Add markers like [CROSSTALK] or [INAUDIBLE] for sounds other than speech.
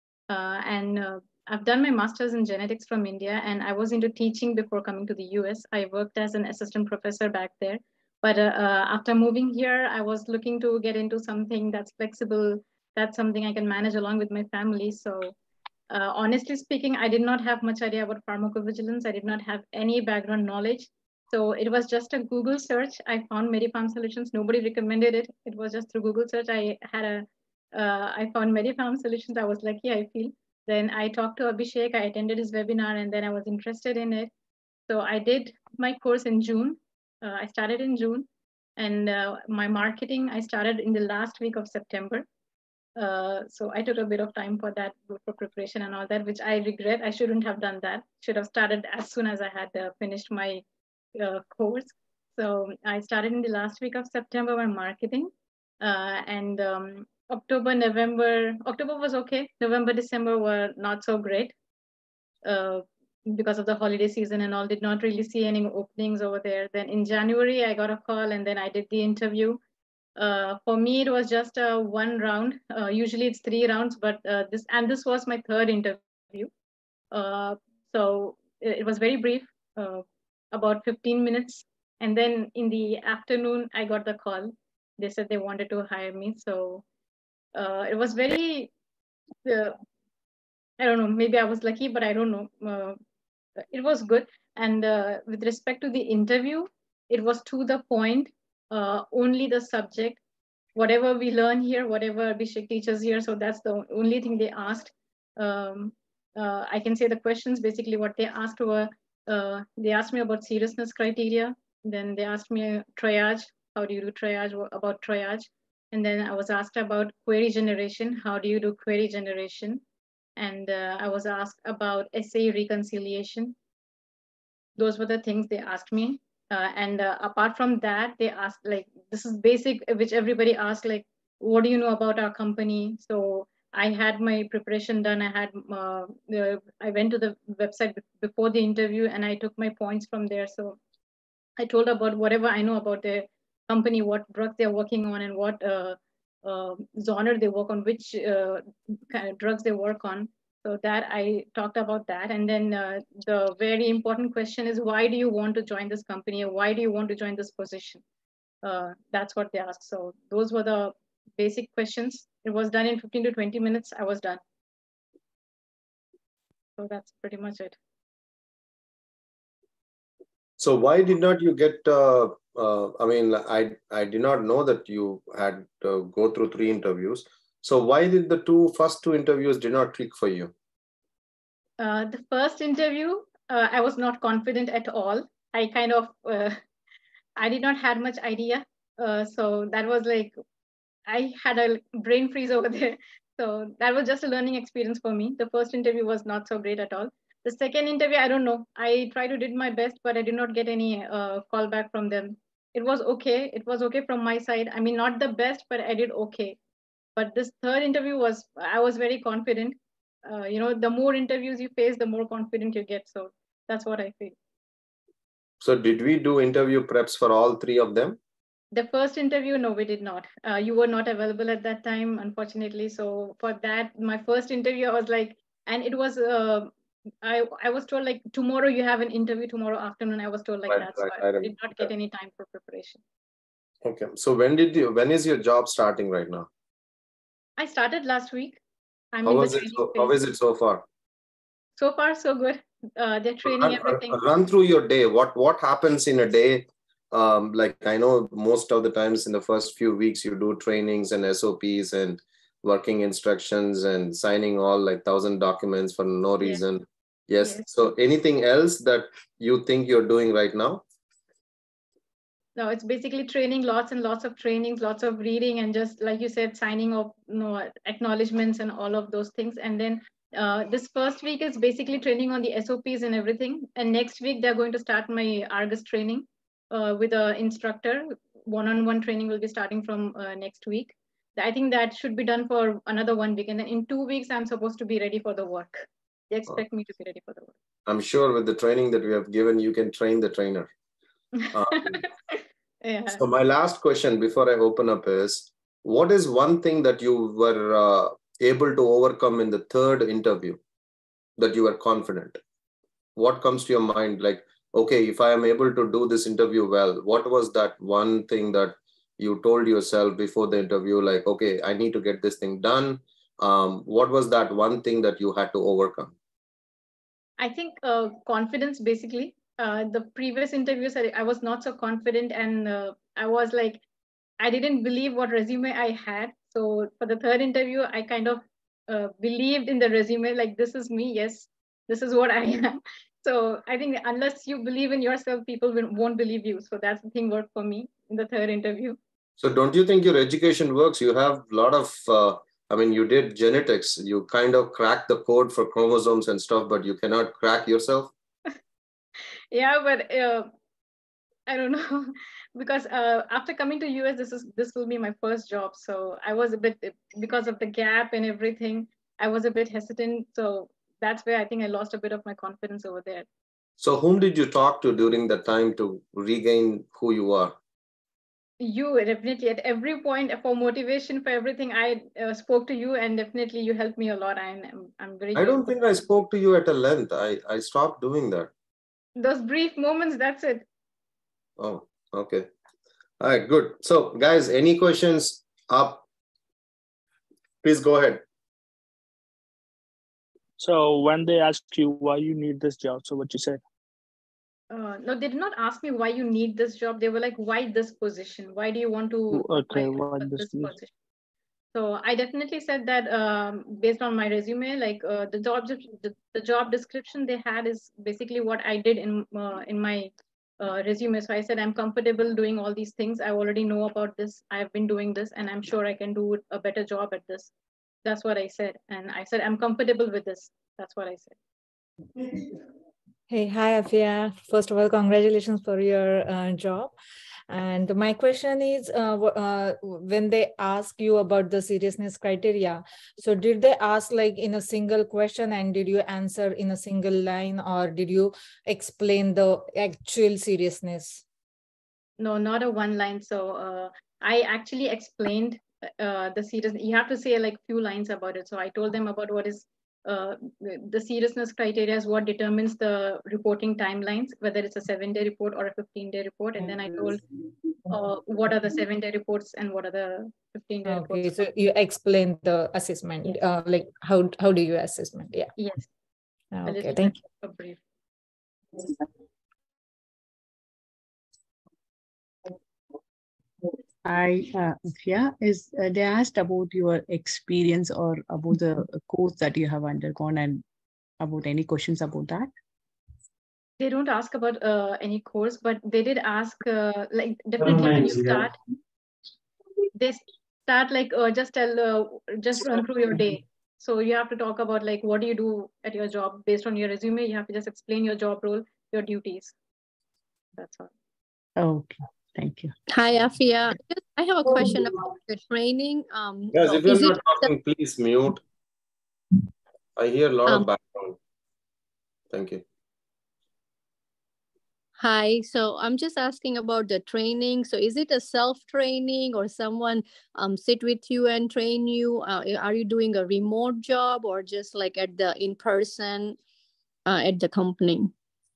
uh, and uh, I've done my master's in genetics from India, and I was into teaching before coming to the US. I worked as an assistant professor back there. But uh, uh, after moving here, I was looking to get into something that's flexible, that's something I can manage along with my family. So uh, honestly speaking, I did not have much idea about pharmacovigilance. I did not have any background knowledge. So it was just a Google search. I found MediPharm Solutions. Nobody recommended it. It was just through Google search. I had a, uh, I found MediPharm Solutions. I was lucky, I feel. Then I talked to Abhishek, I attended his webinar, and then I was interested in it. So I did my course in June. Uh, I started in June, and uh, my marketing I started in the last week of September. Uh, so I took a bit of time for that, for preparation and all that, which I regret. I shouldn't have done that. Should have started as soon as I had uh, finished my uh, course. So I started in the last week of September my marketing, uh, and um, October, November, October was okay. November, December were not so great uh, because of the holiday season and all. Did not really see any openings over there. Then in January, I got a call and then I did the interview. Uh, for me, it was just a one round. Uh, usually it's three rounds, but uh, this and this was my third interview. Uh, so it, it, was very brief, uh, about 15 minutes. And then in the afternoon, I got the call. They said they wanted to hire me. So uh, it was very uh, i don't know maybe i was lucky but i don't know uh, it was good and uh, with respect to the interview it was to the point uh, only the subject whatever we learn here whatever Abhishek teaches here so that's the only thing they asked um, uh, i can say the questions basically what they asked were they asked me about seriousness criteria then they asked me triage how do you do triage about triage and then I was asked about query generation. How do you do query generation? And uh, I was asked about SAE reconciliation. Those were the things they asked me. Uh, and uh, apart from that, they asked like, this is basic, which everybody asked like, what do you know about our company? So I had my preparation done. I had, uh, I went to the website before the interview and I took my points from there. So I told about whatever I know about the company, what drugs they're working on and what uh, uh, genre they work on, which uh, kind of drugs they work on. So that I talked about that. And then uh, the very important question is, why do you want to join this company or why do you want to join this position? Uh, that's what they asked. So those were the basic questions. It was done in 15 to 20 minutes. I was done. So that's pretty much it. So why did not you get uh, uh, I mean, I I did not know that you had to go through three interviews. So why did the two first two interviews did not click for you? Uh, the first interview, uh, I was not confident at all. I kind of, uh, [LAUGHS] I did not had much idea. Uh, so that was like, I had a brain freeze over there. So that was just a learning experience for me. The first interview was not so great at all. The second interview, I don't know. I tried to did my best, but I did not get any uh, call back from them it was okay. It was okay from my side. I mean, not the best, but I did okay. But this third interview was, I was very confident. Uh, you know, the more interviews you face, the more confident you get. So that's what I feel. So did we do interview preps for all three of them? The first interview, no, we did not. Uh, you were not available at that time, unfortunately. So for that, my first interview, I was like, and it was uh, I I was told like tomorrow you have an interview tomorrow afternoon. I was told like right, that, so right, I, I did not get any time for preparation. Okay, so when did you? When is your job starting right now? I started last week. I'm how was it? So, how is it so far? So far, so good. Uh, they're training run, everything. Run through your day. What what happens in a day? Um, like I know most of the times in the first few weeks you do trainings and SOPs and working instructions and signing all like thousand documents for no reason. Yes. yes. So anything else that you think you're doing right now? No, it's basically training, lots and lots of trainings, lots of reading, and just like you said, signing of you know, acknowledgements and all of those things. And then uh, this first week is basically training on the SOPs and everything. And next week, they're going to start my Argus training uh, with an instructor. One-on-one training will be starting from uh, next week. I think that should be done for another one week. And then in two weeks, I'm supposed to be ready for the work. They expect me to be ready for the work. I'm sure with the training that we have given, you can train the trainer. [LAUGHS] Um, Yeah. So my last question before I open up is, what is one thing that you were uh, able to overcome in the third interview that you were confident? What comes to your mind? Like, okay, if I am able to do this interview well, what was that one thing that you told yourself before the interview, like, okay, I need to get this thing done? Um, what was that one thing that you had to overcome? I think uh, confidence basically. Uh, the previous interviews, I, I, was not so confident and uh, I was like, I didn't believe what resume I had. So for the third interview, I kind of uh, believed in the resume, like, this is me. Yes, this is what I [LAUGHS] am. So I think unless you believe in yourself, people won't believe you. So that's the thing worked for me in the third interview. So don't you think your education works? You have a lot of uh, I mean, you did genetics. You kind of cracked the code for chromosomes and stuff, but you cannot crack yourself. [LAUGHS] yeah, but uh, I don't know [LAUGHS] because uh, after coming to US, this is this will be my first job. So I was a bit because of the gap and everything. I was a bit hesitant. So that's where I think I lost a bit of my confidence over there. So whom did you talk to during that time to regain who you are? you definitely. At every point for motivation for everything i uh, spoke to you and definitely you helped me a lot. I'm i'm very i don't think i spoke to you at a length. I i stopped doing that. Those brief moments that's it. Oh okay. All right good. So guys any questions up? Please go ahead so when they ask you why you need this job so what you said uh, no, they did not ask me why you need this job. They were like, why this position? Why do you want to okay, why this, this position? So I definitely said that um, based on my resume, like uh, the job the, the job description they had is basically what I did in uh, in my uh, resume. So I said I'm comfortable doing all these things. I already know about this. I've been doing this, and I'm sure I can do a better job at this. That's what I said, and I said I'm comfortable with this. That's what I said. Hey, hi, Afia. First of all, congratulations for your uh, job. And my question is, uh, uh, when they ask you about the seriousness criteria, so did they ask like in a single question and did you answer in a single line or did you explain the actual seriousness? No, not a one line. So uh, I actually explained uh, the seriousness. You have to say like few lines about it. So I told them about what is uh, the seriousness criteria is what determines the reporting timelines, whether it's a seven day report or a 15 day report. And then I told uh, what are the seven day reports and what are the 15 day reports. okay, reports. so you explain the assessment, yes. uh, like how, how do you assessment? Yeah. Yes. Okay, thank you. Brief. I uh, yeah is uh, they asked about your experience or about the course that you have undergone and about any questions about that. They don't ask about uh, any course, but they did ask uh, like definitely when you start, they start like uh, just tell uh, just run through your day. So you have to talk about like what do you do at your job based on your resume. You have to just explain your job role, your duties. That's all. Okay. Thank you. Hi, Afia. I have a question about the training. Um, yes, if you're not talking, the... please mute. I hear a lot um, of background. Thank you. Hi, so I'm just asking about the training. So is it a self-training or someone um, sit with you and train you? Uh, are you doing a remote job or just like at the in-person uh, at the company?